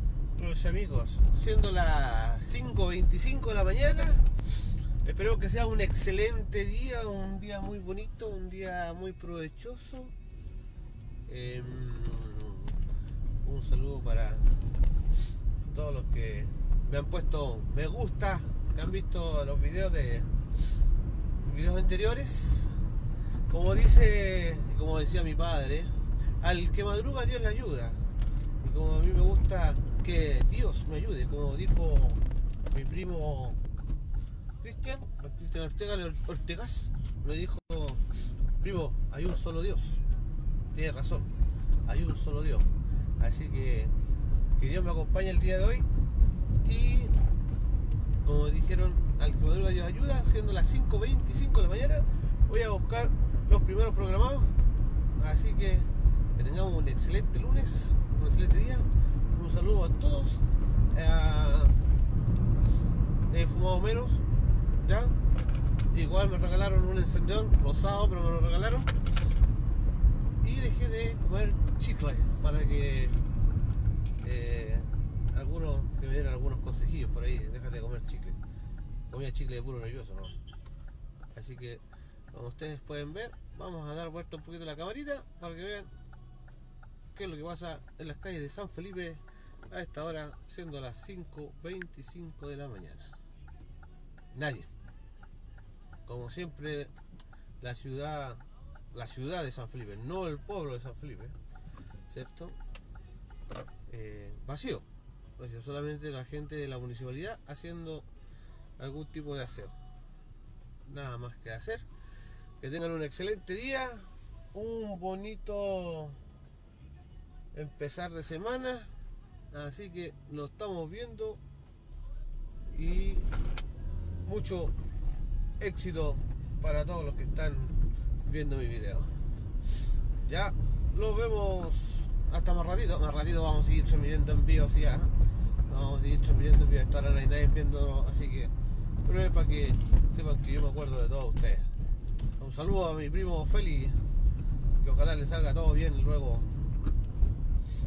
los amigos, siendo las 5.25 de la mañana. Espero que sea un excelente día, un día muy bonito, un día muy provechoso. Eh, un saludo para todos los que me han puesto me gusta, que han visto los videos de videos anteriores. Como dice, como decía mi padre, al que madruga Dios le ayuda. Y como a mí me gusta que Dios me ayude, como dijo mi primo Cristian, Cristian Ortega Ortegas, me dijo, primo, hay un solo Dios. Tiene razón, hay un solo Dios. Así que que Dios me acompañe el día de hoy y como dijeron al que madruga Dios ayuda, siendo las 5.25 de la mañana, voy a buscar los primeros programados. Así que que tengamos un excelente lunes, un excelente día. Un saludo a todos. Eh, he fumado menos, ¿ya? Igual me regalaron un encendedor rosado, pero me lo regalaron. Y dejé de comer chicle para que eh, algunos que me dieran algunos consejillos por ahí. Déjate de comer chicle. Comía chicle de puro nervioso, ¿no? Así que, como ustedes pueden ver, vamos a dar vuelta un poquito la camarita para que vean qué es lo que pasa en las calles de San Felipe a esta hora, siendo las 5.25 de la mañana. Nadie. Como siempre, la ciudad, la ciudad de San Felipe, no el pueblo de San Felipe, ¿cierto? Eh, vacío. vacío. Solamente la gente de la municipalidad haciendo algún tipo de aseo. Nada más que hacer. Que tengan un excelente día, un bonito empezar de semana. Así que nos estamos viendo y mucho éxito para todos los que están viendo mi video. Ya los vemos hasta más ratito. Más ratito vamos a seguir transmitiendo en vivo, ya. Vamos a seguir transmitiendo en vivo. Esta hora no hay nadie viendo, así que. Es para que sepan que yo me acuerdo de todos ustedes. Un saludo a mi primo Feli. Que ojalá le salga todo bien luego